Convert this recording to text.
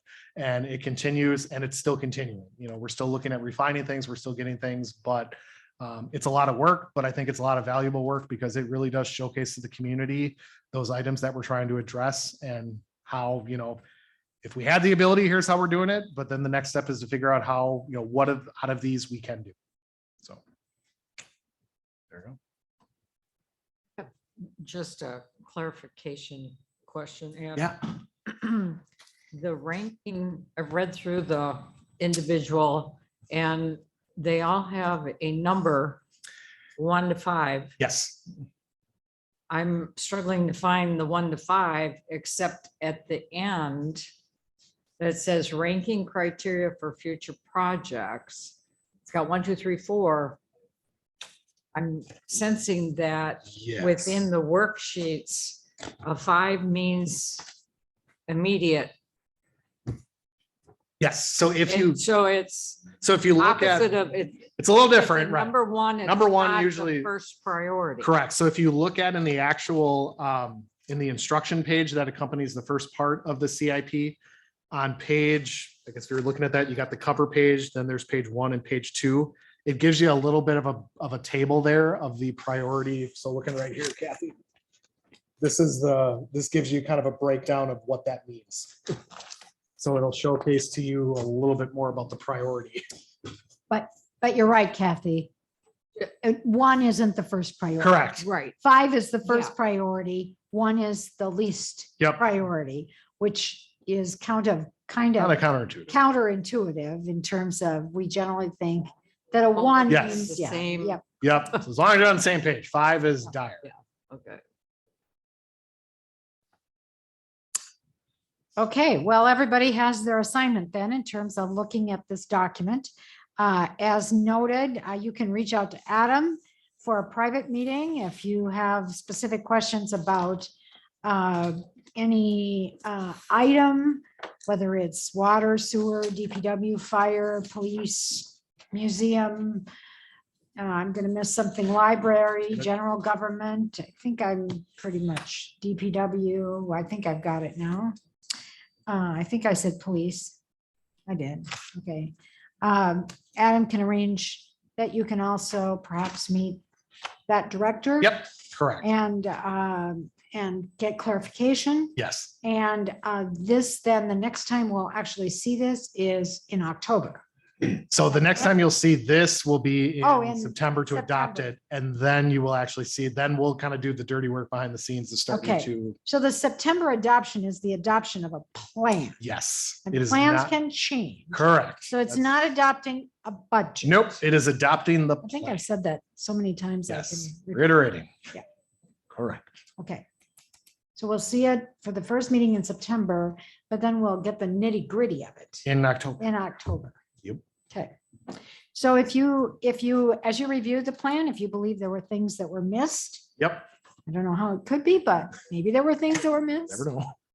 and it continues and it's still continuing. You know, we're still looking at refining things, we're still getting things, but um, it's a lot of work, but I think it's a lot of valuable work because it really does showcase to the community those items that we're trying to address and how, you know, if we had the ability, here's how we're doing it, but then the next step is to figure out how, you know, what of, out of these we can do. So. There you go. Just a clarification question. Ann. Yeah. The ranking, I've read through the individual and they all have a number, one to five. Yes. I'm struggling to find the one to five, except at the end that says ranking criteria for future projects. It's got one, two, three, four. I'm sensing that Yes. within the worksheets, a five means immediate. Yes. So if you, And so it's so if you look opposite at, of it. it's a little if it's different, right? Number one. it's Number one not the usually- First priority. Correct. So if you look at in the actual, um, in the instruction page that accompanies the first part of the CIP on page, I guess if you're looking at that, you got the cover page, then there's page one and page two. It gives you a little bit of a, of a table there of the priority. So looking right here, Kathy. This is the, this gives you kind of a breakdown of what that means. So it'll showcase to you a little bit more about the priority. But you're right, Kathy. Uh, One isn't the first priority. Correct. Right. Five is the Yeah. first priority. One is the least Yep. priority, which is kind of, kind Kind of of counterintuitive. counterintuitive in terms of, we generally think that a Almost one Yes. means, the yeah, same. yep. Yep. So As long as you're on the same page, five is dire. Okay. Okay, well, everybody has their assignment then in terms of looking at this document. Uh, As noted, uh, you can reach out to Adam for a private meeting if you have specific questions about uh, any uh, item, whether it's water, sewer, DPW, fire, police, museum. uh, I'm going to miss something, library, general government. I think I'm pretty much DPW. I think I've got it now. Uh, I think I said police. I did, okay. Um, Adam can arrange that you can also perhaps meet that director. Yep, correct. And, um, and get clarification. Yes. And, uh, this, then the next time we'll actually see this is in October. So the next time you'll see this will be Oh, in in September to adopt it. September. And then you will actually see, then we'll kind of do the dirty work behind the scenes to start you Okay. to, So the September adoption is the adoption of a plan. yes. And It is plans not, can change. correct. So it's That's- not adopting a budget. Nope, it is adopting the, I think plan. I've said that so many times. I yes, can repeat. reiterating. Yeah. Correct. Okay. So we'll see it for the first meeting in September, but then we'll get the nitty gritty of it In October. in October. Yep. Okay. So if you, if you, as you review the plan, if you believe there were things that were missed, Yep, I don't know how it could be, but maybe there were things that were missed. never know.